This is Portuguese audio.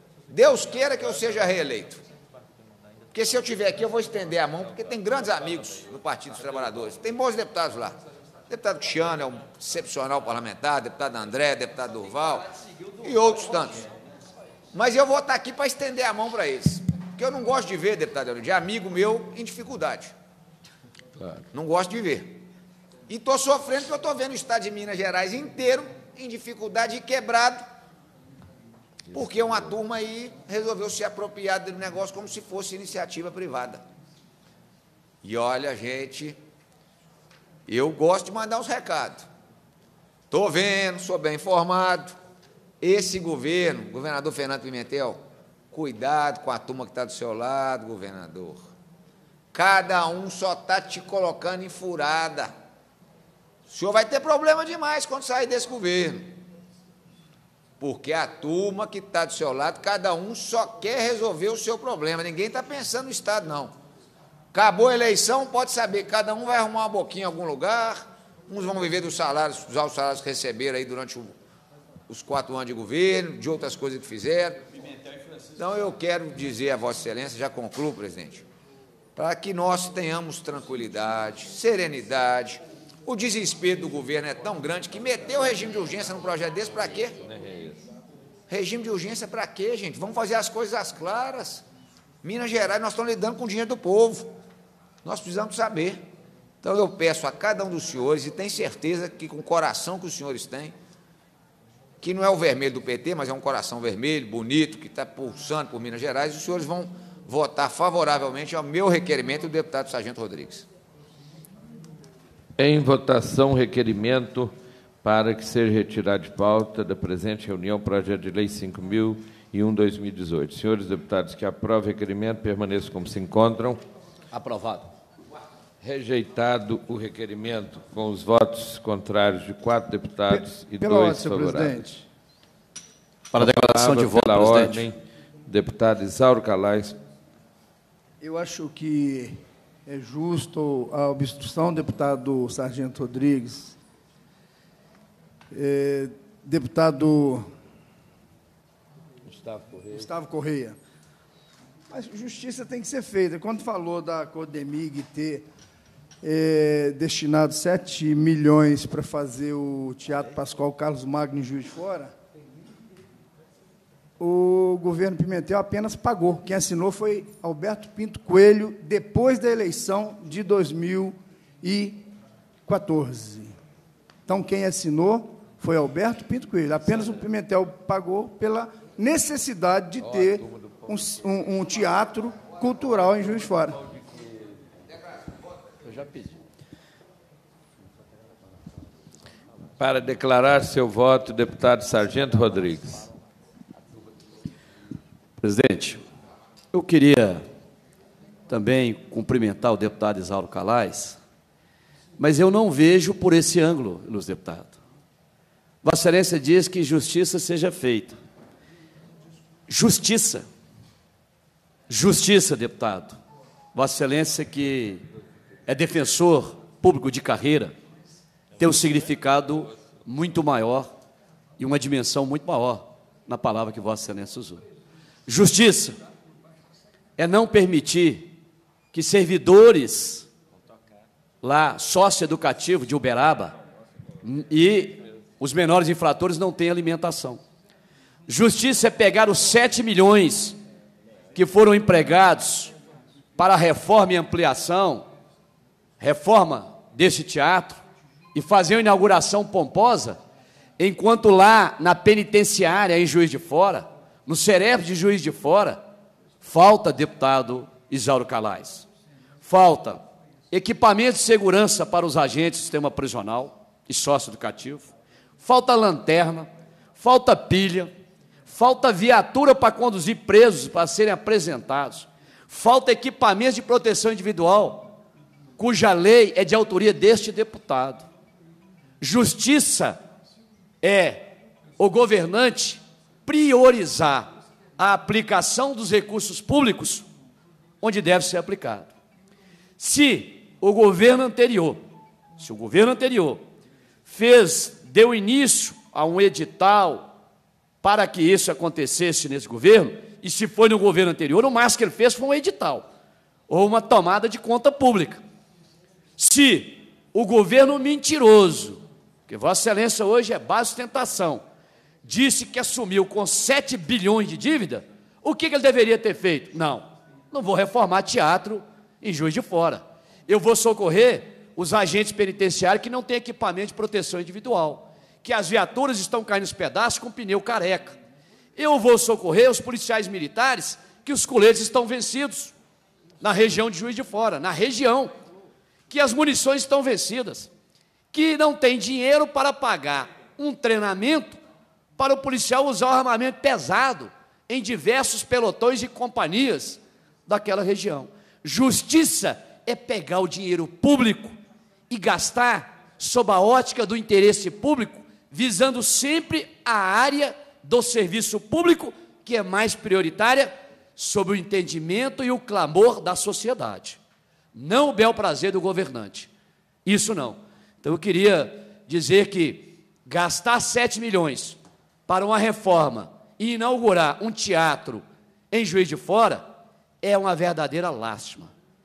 Deus queira que eu seja reeleito. Porque se eu estiver aqui, eu vou estender a mão, porque tem grandes amigos no Partido dos Trabalhadores. Tem bons deputados lá. Deputado Cristiano é um excepcional parlamentar, deputado André, deputado Durval e outros tantos. Mas eu vou estar aqui para estender a mão para eles. Porque eu não gosto de ver, deputado de amigo meu em dificuldade. Não gosto de ver. E estou sofrendo porque eu estou vendo o estado de Minas Gerais inteiro em dificuldade e quebrado, porque uma turma aí resolveu se apropriar do negócio como se fosse iniciativa privada. E olha, gente, eu gosto de mandar uns recados. Estou vendo, sou bem informado. Esse governo, governador Fernando Pimentel, cuidado com a turma que está do seu lado, governador. Cada um só está te colocando em furada. O senhor vai ter problema demais quando sair desse governo. Porque a turma que está do seu lado, cada um só quer resolver o seu problema. Ninguém está pensando no Estado, não. Acabou a eleição, pode saber, cada um vai arrumar uma boquinha em algum lugar, Uns vão viver dos salários, usar os salários que receberam aí durante o, os quatro anos de governo, de outras coisas que fizeram. Então, eu quero dizer a Vossa Excelência, já concluo, presidente, para que nós tenhamos tranquilidade, serenidade. O desespero do governo é tão grande que meteu o regime de urgência no projeto desse para quê? Regime de urgência para quê, gente? Vamos fazer as coisas às claras. Minas Gerais, nós estamos lidando com o dinheiro do povo. Nós precisamos saber. Então eu peço a cada um dos senhores, e tenho certeza que com o coração que os senhores têm, que não é o vermelho do PT, mas é um coração vermelho, bonito, que está pulsando por Minas Gerais, os senhores vão votar favoravelmente ao meu requerimento do deputado Sargento Rodrigues. Em votação, requerimento para que seja retirado de pauta da presente reunião projeto de lei 5.001-2018. Senhores deputados que aprovam o requerimento, permaneçam como se encontram. Aprovado. Rejeitado o requerimento com os votos contrários de quatro deputados e pela dois ordem, favoráveis. presidente. Para a declaração de voto, pela presidente. ordem, deputado Isauro Calais. Eu acho que é justo a obstrução, deputado Sargento Rodrigues. É, deputado Gustavo Correia. Gustavo Correia. Mas justiça tem que ser feita. Quando falou da Codemig ter é, destinado 7 milhões para fazer o Teatro Pascoal Carlos Magno em Juiz de Fora, o governo Pimentel apenas pagou. Quem assinou foi Alberto Pinto Coelho, depois da eleição de 2014. Então, quem assinou foi Alberto Pinto Coelho. Apenas o Pimentel pagou pela necessidade de ter um, um- um teatro cultural em Juiz de Fora. Eu já pedi. Para declarar seu voto, deputado Sargento Rodrigues. Presidente, eu queria também cumprimentar o deputado Isauro Calais, mas eu não vejo por esse ângulo, Luz Deputado. Vossa Excelência diz que justiça seja feita. Justiça. Justiça, deputado. Vossa Excelência, que é defensor público de carreira, tem um significado muito maior e uma dimensão muito maior na palavra que Vossa Excelência usou. Justiça é não permitir que servidores lá, sócio educativo de Uberaba, e os menores infratores não têm alimentação. Justiça é pegar os 7 milhões que foram empregados para a reforma e ampliação, reforma desse teatro, e fazer uma inauguração pomposa, enquanto lá na penitenciária em Juiz de Fora, no Cerep de Juiz de Fora, falta, deputado Isauro Calais, falta equipamento de segurança para os agentes do sistema prisional e sócio-educativo, falta lanterna, falta pilha, falta viatura para conduzir presos para serem apresentados, falta equipamento de proteção individual, cuja lei é de autoria deste deputado. Justiça é o governante priorizar a aplicação dos recursos públicos onde deve ser aplicado. Se o governo anterior, se o governo anterior fez, deu início a um edital para que isso acontecesse nesse governo, e se foi no governo anterior, o máximo que ele fez foi um edital, ou uma tomada de conta pública. Se o governo mentiroso, que Vossa Excelência hoje é base de tentação, disse que assumiu com 7 bilhões de dívida, o que que ele deveria ter feito? Não, não vou reformar teatro em Juiz de Fora. Eu vou socorrer os agentes penitenciários que não têm equipamento de proteção individual, que as viaturas estão caindo nos pedaços com pneu careca. Eu vou socorrer os policiais militares que os coletes estão vencidos na região de Juiz de Fora, na região, que as munições estão vencidas, que não tem dinheiro para pagar um treinamento para o policial usar o armamento pesado em diversos pelotões e companhias daquela região. Justiça é pegar o dinheiro público e gastar sob a ótica do interesse público, visando sempre a área do serviço público que é mais prioritária sob o entendimento e o clamor da sociedade, não o bel prazer do governante. Isso não. Então eu queria dizer que gastar 7 milhões para uma reforma e inaugurar um teatro em Juiz de Fora é uma verdadeira lástima.